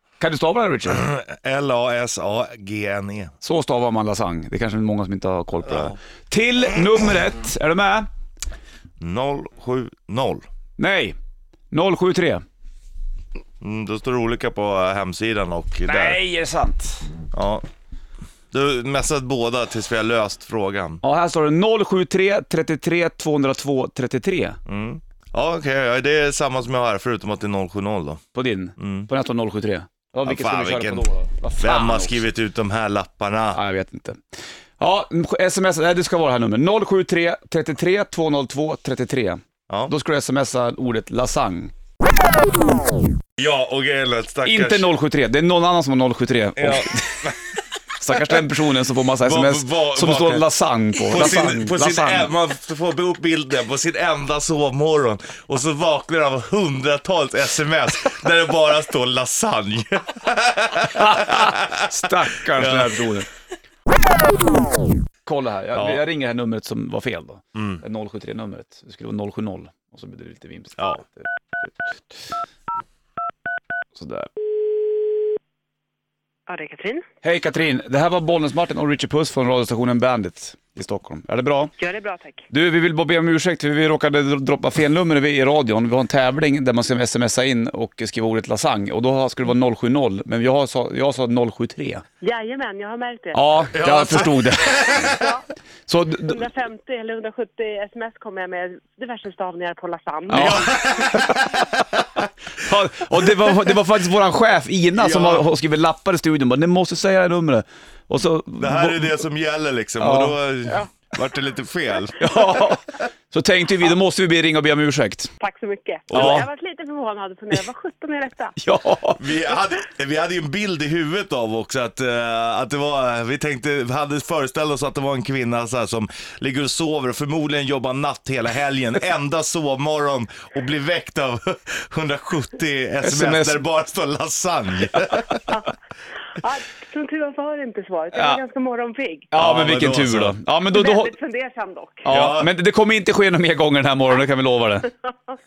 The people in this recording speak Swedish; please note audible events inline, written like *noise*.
Kan du stava det här, Richard? L-A-S-A-G-N-E. Så stavar man lasagne. Det är kanske många som inte har koll på det här. Till numret, är du med? 070. Nej. 073. Mm, då står det olika på eh, hemsidan och där. Nej, är det sant? Ja. Du messat båda tills vi har löst frågan. Ja, här står det 073 33 202 33. Ja, okej. ja, det är samma som jag har förutom att det är 070 då. På din. På den här står 073. Mm. Ja, vilket fan, ska vi köra på vilken- då? då? Vad fan Vem har också? skrivit ut de här lapparna? Ja, jag vet inte. Ja, sms, nej det ska vara det här numret. 073 33 202 33. Ja, Då ska du smsa ordet lasagne. ja och Gellert stackars... Inte 073, det är någon annan som har 073. Ja, *laughs* Stackars den personen som får massa Vad- sms vad- som det vad- står lasagne på. på lasagne, sin, på sin, lasagne. ä- man får upp bilden på sin enda sovmorgon och så vaknar han av hundratals sms där det bara står lasagne. Stackars den här personen. Kolla här, jag, Ja. Mm. jag ringer det här numret som var fel då. 073-numret. Det skulle vara 070 och så blir det lite vimsigt. Ja. Sådär. Ja, det är Katrin. Hej Katrin, det här var Bollnäs-Martin och Richie Puss från radiostationen Bandit i Stockholm. Är det bra? Gör det bra, tack. Du, vi vill bara be om ursäkt för vi råkade dro- droppa fel nummer vi- i radion. Vi har en tävling där man ska smsa in och skriva ordet lasagne och då har- skulle det vara 070, men jag sa, jag sa 073. Jajamän, jag har märkt det. Ja, jag Ja. förstod det. Så, d- d- 150 eller 170 sms kommer jag med diverse stavningar på lasagne. ja. Ja, och det var, det var faktiskt vår chef Ina som Ja. har har skrivit lappar i studion bara, ni måste säga det här numret. Och så, Det här är det som gäller liksom Ja. och då eh, vart det lite fel. *laughs* ja. så tänkte vi, då måste vi be- ringa och be om ursäkt. Tack så mycket. Ja. Jag var lite förvånad och funderade, vad sjutton är *laughs* detta? Ja. Vi hade, vi hade ju en bild i huvudet av också att, eh, att det var, vi tänkte, vi hade föreställt oss att det var en kvinna så här, som ligger och sover och förmodligen jobbar natt *laughs* hela helgen, enda sovmorgon och blir väckt av 170 sms, SMS. där det bara står lasagne. Ja, som tur var så har jag inte svaret. Jag var Ja. ganska morgonpigg. Ja, men men vilken då alltså. tur så. då. Ja, men då, då, Väldigt fundersam dock. Ja, Ja. men det kommer inte ske några mer gånger den här morgonen, det kan vi lova det.